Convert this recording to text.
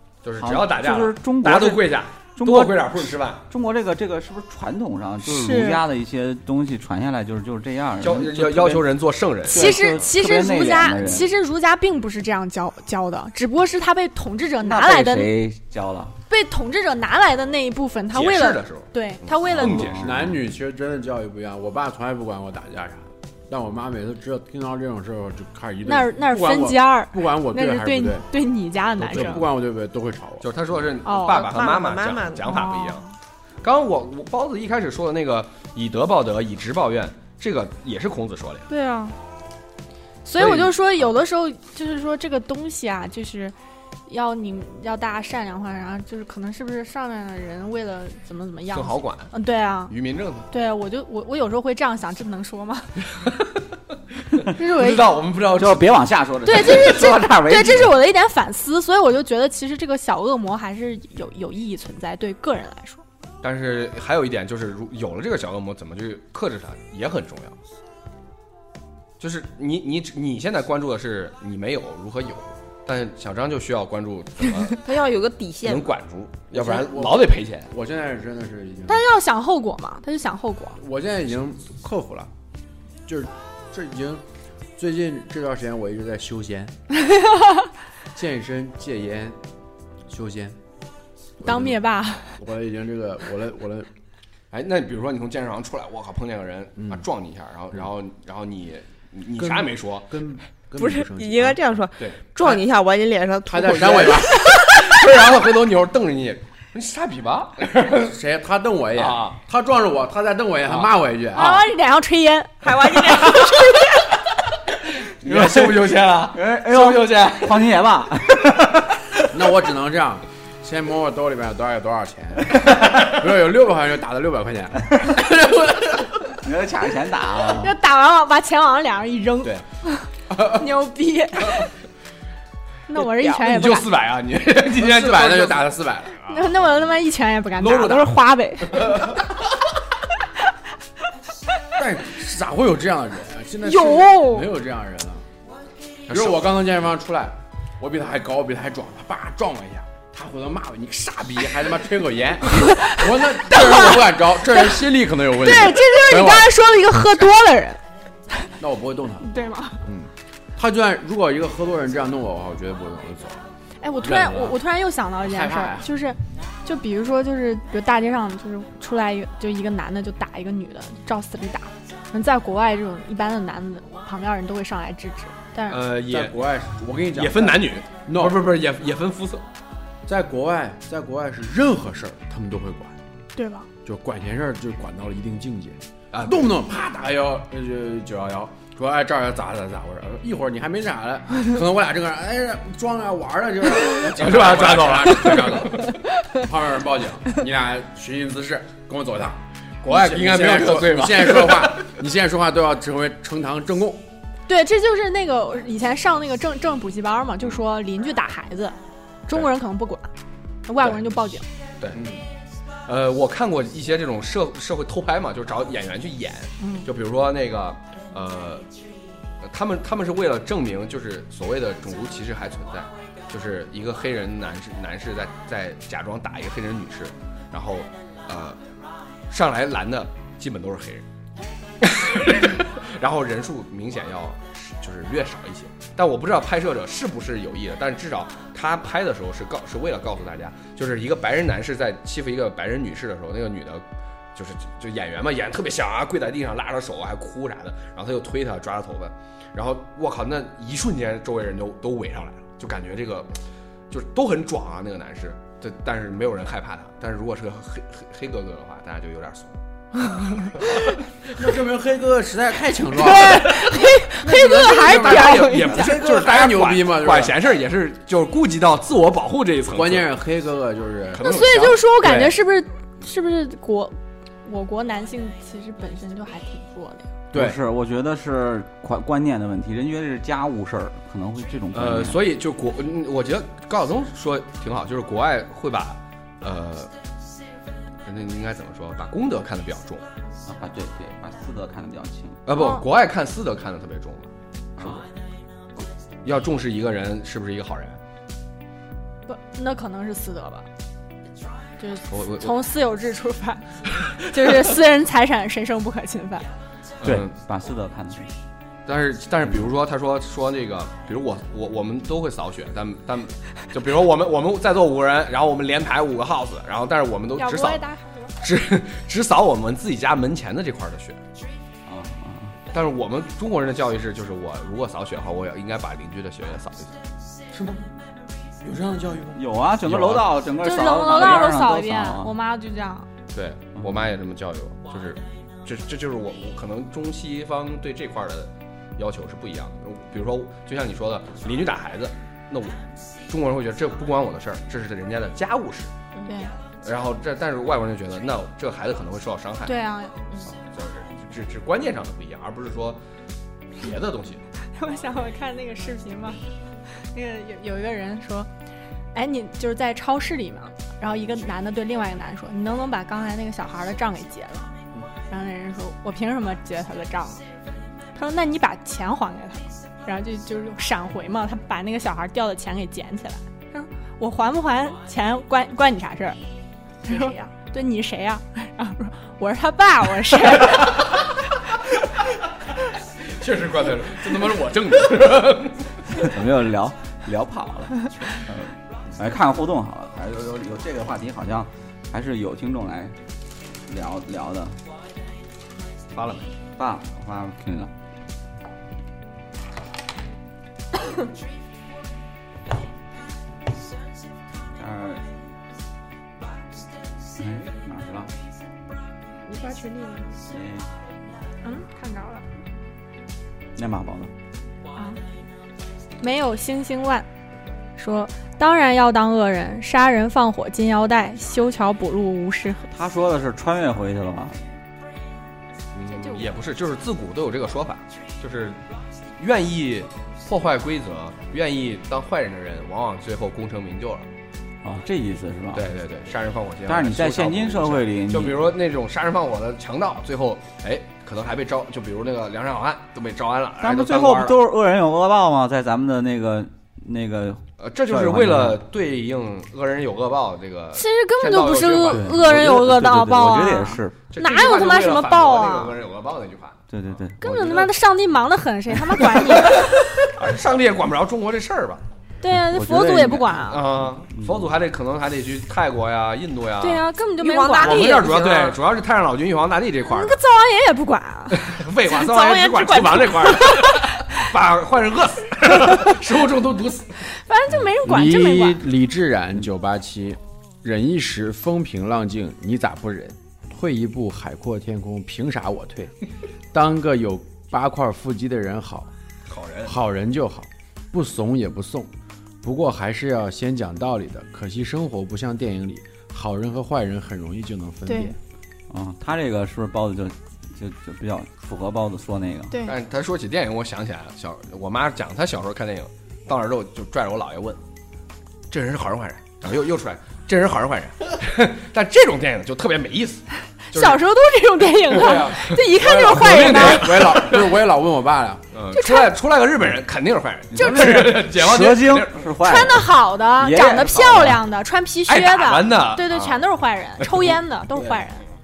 就是好只要打架就是了，中大家国都这跪下，中多国跪点儿不准吃饭，中国这个这个是不是传统上就是是儒家的一些东西传下来就是就是这样儿？要嗯就要要求人做圣人。其对实就其特实别内儒敛的家人其实儒家并不是这样教教的，只不过是他被统治者那拿来被的，谁教了？被统治者拿来的那一部分，他解为释了的时候，对他为了嗯解释男女其实真的教育不一样，我爸从来不管我打架啥的，但我妈每次知道听到这种事儿就开始一顿。那是那不是管分我，家儿，不管我那对是还对是你不对，对你家的男就不生。管我对不对都会吵我。就是他说的是哦爸爸和妈爸爸和妈妈讲讲法不一样。刚刚我我包子一开始说的那个以德报德，以直报怨，这个也是孔子说的呀。对啊，所以我就说，有的时候就是说这个东西啊，就是要你要大家善良化，然后就是可能是不是上面的人为了怎么怎么样更，好管，嗯，对啊，愚民政策。对啊，我就我我有时候会这样想，这能说 吗？这是不我知一道，我们不知道，就是别往下说了。对这是 说到这儿为止。对，这是我的一点反思，所以我就觉得其实这个小恶魔还是有有意义存在，对个人来说，但是还有一点就是，如有了这个小恶魔，怎么去克制它也很重要。就是你你你现在关注的是你没有如何有，但小张就需要关注怎么他要有个底线能。管住，要不然我老得赔钱。我现在真的是已经，但是要想后果嘛，他就想后果，我现在已经克服了，就是这已经最近这段时间我一直在 修仙，健身、戒烟、修仙，我当已经灭霸，我已经这个我的我的哎，那比如说你从健身房出来，我靠，碰见个人嗯啊撞你一下，然后然后然后你你你跟啥也没说，根根本不是生，气啊你应该这样说：对，撞你一下，往你脸上吐他口在烟。扇尾巴，然后回头扭头瞪着你，你傻逼吧？谁他瞪我一眼啊，他撞着我，他再瞪我一眼，他骂我一句啊娃娃脸上吹 烟，海娃，你俩 你说羞不羞怯啊？哎哎羞不羞呦，怯？放心 也罢，那我只能这样，先摸摸兜里边有多少有多 少钱，比如有六百块钱就打到六百块钱，你要卡着钱打啊。就打完往把钱往脸上一扔，对，牛 逼。那我这一拳你也哎不就敢，四百啊你？今天四百那就打到四百了。那那我他妈一拳也不敢搂着打，打都是花呗。但是咋会有这样的人啊？现在是有没有这样的人啊？比如我刚从健身房出来，我比他还高，我比他还壮，他爸撞我一下，他回头骂我：“你个傻逼，还他妈吹口 烟！”我说：“那这人我不敢招，这人心理可能有问题。”对，这就是你刚才说的一个喝多的人，那我不会动他。 对吗？他就算如果一个喝多人这样弄我的话，我绝对不会动，我就走了。哎，我突然忍了我我突然又想到一件事害怕儿呀，就是，就比如说就是，比如大街上就是出来一个就一个男的就打一个女的，照死里打。嗯，在国外这种一般的男的旁边人都会上来制止，但是、呃， 在也国外是，我跟你讲，也分男女， no，不是不是，也也分肤 色。在国外，在国外是任何事儿他们都会管，对吧？就管闲事儿就管到了一定境界啊动不动啪打个幺呃就九幺幺，说哎这儿咋咋咋回事儿？一会儿你还没啥 了，可能我俩正搁那儿哎装啊玩儿啊，就是 就把他抓走了抓走了。旁边有人报警，你俩寻衅滋事，跟我走一 趟。国外应该没有说这罪吧你现在说 话，你现在说话都要成为呈堂证供。对，这就是那个以前上那个政政补习班嘛，就说邻居打孩子，中国人可能不管，外国人就报警。呃，我看过一些这种社社会偷拍嘛，就是找演员去演，嗯就比如说那个呃，他们他们是为了证明就是所谓的种族歧视还存在，就是一个黑人男士男士在在假装打一个黑人女士，然后呃上来拦的基本都是黑人。然后人数明显要就是略少一些，但我不知道拍摄者是不是有意的，但是至少他拍的时候是告是为了告诉大家，就是一个白人男士在欺负一个白人女士的时候，那个女的，就是就演员嘛，演得特别像啊，跪在地上拉着手啊还哭啥的，然后他就推她抓她头发，然后我靠，那一瞬间周围人就都围上来了，就感觉这个就是都很壮啊，那个男士，但但是没有人害怕他，但是如果是个黑黑黑哥哥的话，大家就有点怂。 那证明黑哥哥实在太强壮 了，黑哥还是大家屌也也不是，哥就是大家还牛逼嘛 管是吧管闲事儿也是就是顾及到自我保护这一层次。关键是黑哥哥就是可能有那所以想就是说我感觉对是不是是不是国我国男性其实本身就还挺弱的呀？对不是，我觉得是观观念的问题，人觉得是家务事儿，可能会这种观念。呃，所以就国，嗯我觉得高晓松说挺好，就是国外会把呃，那应该怎么说，把功德看得比较重。啊，把对对，把私德看得比较轻。啊不哦，国外看私德看得特别重，是啊不是？要重视一个人是不是一个好人？不，那可能是私德吧，就是我我我从私有制出发，就是私人财产神圣不可侵犯。嗯把私德看得重。但是但是，比如说他说说那个，比如我我我们都会扫雪，但但就比如我们我们在座五个人，然后我们连排五个 house，然后但是我们都要只不扫我也打海螺只只扫我们自己家门前的这块的雪。啊啊，但是我们中国人的教育是，就是我如果扫雪的话，我也应该把邻居的雪也扫一扫。有这样的教育吗？有啊，整个楼道，整个就是扫楼楼道都都扫一遍啊，我妈就这样。对我妈也这么教育我，就是这这就是我我可能中西方对这块儿的要求是不一样的。比如说，就像你说的，邻居打孩子，那我中国人会觉得这不关我的事儿，这是人家的家务事。对然后这但是外国人就觉得，那这个孩子可能会受到伤害。对啊，就是只只观念上的不一样，而不是说别的东西。我想我看那个视频嘛，那个有有一个人说，哎，你就是在超市里嘛，然后一个男的对另外一个男的说，你能不能把刚才那个小孩的账给结了？然后那人说，我凭什么结他的账啊？他说，那你把钱还给他。然后就就是闪回嘛，他把那个小孩掉的钱给捡起来。他说，我还不还钱关关你啥事儿？ 他说，对你谁呀、 然后说我是他爸，我是谁？ 确实怪罪了，这他妈是我挣的。有没有聊聊跑了？呃来看看互动好了，还有有有这个话题，好像还是有听众来聊聊的。发了没？发了，我发给你 了。这儿哎发群里了。哎嗯，看着了那马包子，啊。没有星星万说，当然要当恶人，杀人放火金腰带，修桥补路无尸河。他说的是穿越回去了吗？这就也不是，就是自古都有这个说法，就是愿意破坏规则、愿意当坏人的人，往往最后功成名就了。啊，这意思是吧？对。对对，杀人放火金腰带。但是你在现今社会里，就你比如说那种杀人放火的强盗，最后哎，可能还被招，就比如那个梁山好汉都被招安了，但然后不就最当后官不了都是恶人有恶报吗？在咱们的那个那个，呃，这就是为了对应恶人有恶报这个，其实根本就不是善道恶有对恶人有恶我觉得对对对报啊！我觉得也，是，这哪这句话有他妈就是为了什么反驳报啊那个恶人有恶报那句话，对对对，根我本觉他得妈的上帝忙得很，谁他妈管你？而啊上帝也管不着中国这事儿吧？对啊，那我觉佛得祖应也该不管啊。啊，佛祖还得可能还得去泰国呀、印度呀。对啊，根本就没玉皇人管大我帝们也这儿不主要行啊对，主要是太上老君、玉皇大帝这块儿那，个灶王爷也不管啊。废 话，灶灶王王爷爷只管只管厨房这块儿， 把坏人饿死， 食物中毒毒死。反正就没人管，真没李管。李志冉九八七，忍一时风平浪静，你咋不忍？退一步海阔天空，凭啥我 退？当个有八块腹肌的人好，好人，好人就好，不怂也不怂。不过还是要先讲道理的。可惜生活不像电影里，好人和坏人很容易就能分辨对。嗯，他这个是不是包子就就就比较符合包子说那个？对， 但是他说起电影，我想起来了，小我妈讲她小时候看电影，到那儿之后就拽着我姥爷问：“这人是好人坏人？”然后又又出来，这人是好人坏人。 但这种电影就特别没意思。就是小时候都是这种电影对啊啊，这一看就是坏人我啊。那我也老不是，我也老问我爸了，嗯，出来出来个日本人肯定是坏人，就是 解放军蛇精肯定是坏穿的好的爷爷、长得漂亮的、穿皮爱靴打扮的，对对，啊全都是坏人。抽烟的都是坏人。